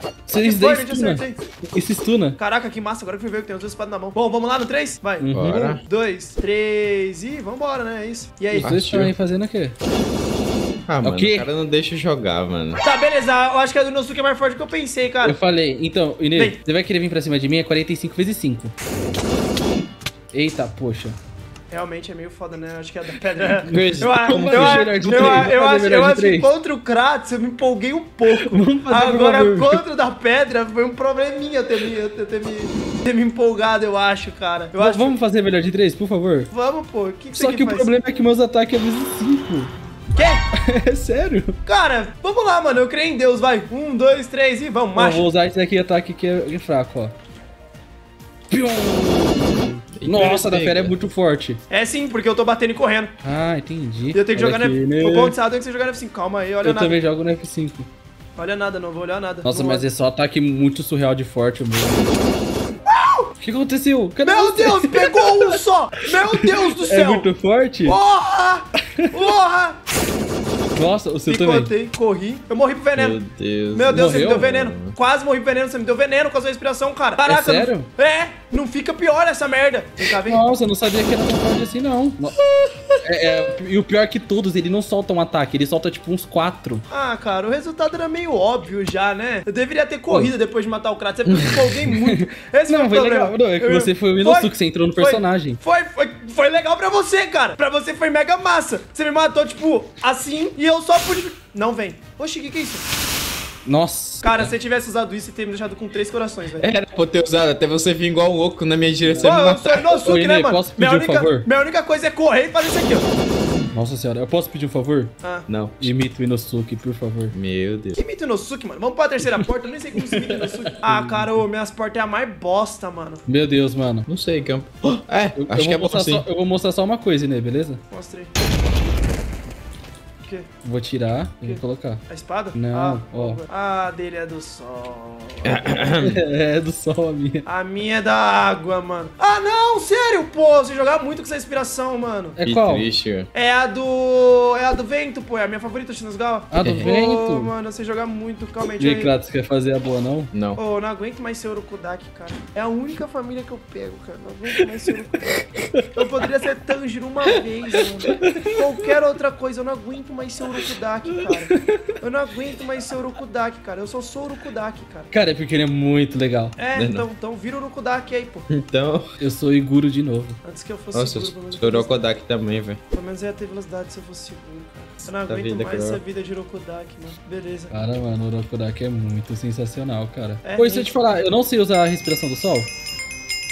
Você Que isso foi, daí gente, stuna. acertei. Isso stuna. Caraca, que massa, agora que eu fui ver que tem as duas espadas na mão. Bom, vamos lá no 3? Vai. Uhum. Bora. Um, dois, três e vambora, né? É isso. E aí? Os dois estão aí fazendo o quê? Ah, mano, quê? o cara não deixa jogar, mano. Tá, beleza. Eu acho que a do Inosuke é mais forte do que eu pensei, cara. Eu falei, então, Inês, Vem. você vai querer vir pra cima de mim? É 45 vezes 5. Eita, poxa. Realmente é meio foda, né? Acho que a da pedra. Chris, eu eu, eu, três, eu acho, eu acho que três. contra o Kratos eu me empolguei um pouco. Vamos fazer, por Agora, contra o da pedra, foi um probleminha eu ter me, eu ter, ter me, ter me empolgado, eu acho, cara. Eu acho Vamos fazer melhor de 3, por favor? Vamos, pô. Que, que Só você que o problema é que meus ataques é vezes 5. É sério? Cara, vamos lá, mano. Eu creio em Deus, vai. Um, dois, três e vamos, Eu marcha. vou usar esse daqui ataque que é é fraco, ó. Pium! Nossa, a da fera é muito forte. É sim, porque eu tô batendo e correndo. Ah, entendi. E eu tenho que Olha jogar aqui, no né? O ponto de tem que você jogar no F5. Calma aí, olha Eu nada. também jogo no F5. Olha nada, não vou olhar nada. Nossa, mas lá. é só ataque muito surreal de forte, meu. O que aconteceu? Cadê Meu você? Deus, pegou um só! Meu Deus do É céu! muito forte? Porra! Porra! Nossa, o seu também. Picotei, corri. Eu morri pro veneno. Meu Deus. Meu Deus, você me Morreu? deu veneno. Quase morri pro veneno, você me deu veneno com a sua respiração, cara. Caraca, É sério? Não... É, não fica pior essa merda. Vem cá, vem. Nossa, eu não sabia que era tão forte assim, não. É, é, e o pior é que todos, ele não solta um ataque, ele solta tipo uns quatro. Ah, cara, o resultado era meio óbvio já, né? Eu deveria ter corrido depois de matar o Kratos. É porque eu me empolguei muito. Esse Não, foi foi legal. Não, é que Eu- você foi o Inosuke, você entrou no foi, personagem. Foi, foi, foi legal pra você, cara. Pra você foi mega massa. Você me matou, tipo, assim, e eu só pude... Não vem. Oxi, o que que é isso? Nossa. Cara, se você tivesse usado isso, você teria me deixado com três corações, velho. Era pra eu ter usado, até você vir igual um louco na minha direção. Pô, eu sou Inosuke, né, mano? posso pedir minha, um única, favor? minha única coisa é correr e fazer isso aqui, ó. Nossa senhora, eu posso pedir um favor? Ah. Não. Imita o Inosuke, por favor. Meu Deus. Que imita o Inosuke, mano? Vamos pra terceira porta? Eu nem sei como se imita o Inosuke. Ah, cara, ô, minhas portas é a mais bosta, mano. Meu Deus, mano. Não sei, campo. Oh, é, Eu, acho eu que é vou bom mostrar assim. só, eu vou mostrar só uma coisa, né, beleza? Mostrei. Quê? Vou tirar e vou colocar. A espada? Não, ah, ó. Ah, a dele é do sol. é, do sol a minha. A minha é da água, mano. Ah, não, sério, pô. Você jogava muito com essa inspiração, mano. É Que qual? triste. É a do. É a do vento, pô. É a minha favorita, Shinusgawa. A do É. Pô, vento. mano, você joga muito. Calma aí, deixa Kratos, quer fazer a boa, não? Não. Ô, eu não aguento mais ser Urukudaki, cara. É a única família que eu pego, cara. Não aguento mais ser Urukudaki. Eu poderia ser Tanjiro uma vez, mano. Qualquer outra coisa, eu não aguento mais ser Urukudaki, cara. Eu não aguento mais ser Urukudaki, cara. Eu só sou Urukudaki, cara. Cara, é porque ele é muito legal. É, Não, então, então vira Urukudaki aí, pô. Então. Eu sou Iguro de novo. Antes que eu fosse Nossa, seguro, pelo menos, eu sou Rokodak também, velho. pelo menos eu ia ter velocidade se eu fosse seguro, cara. Eu não aguento vida, mais cara. essa vida de Urukudaki, mano. Beleza. Cara, mano, o Orokodaki é muito sensacional, cara. É, Pois, se eu te falar, eu não sei usar a respiração do sol.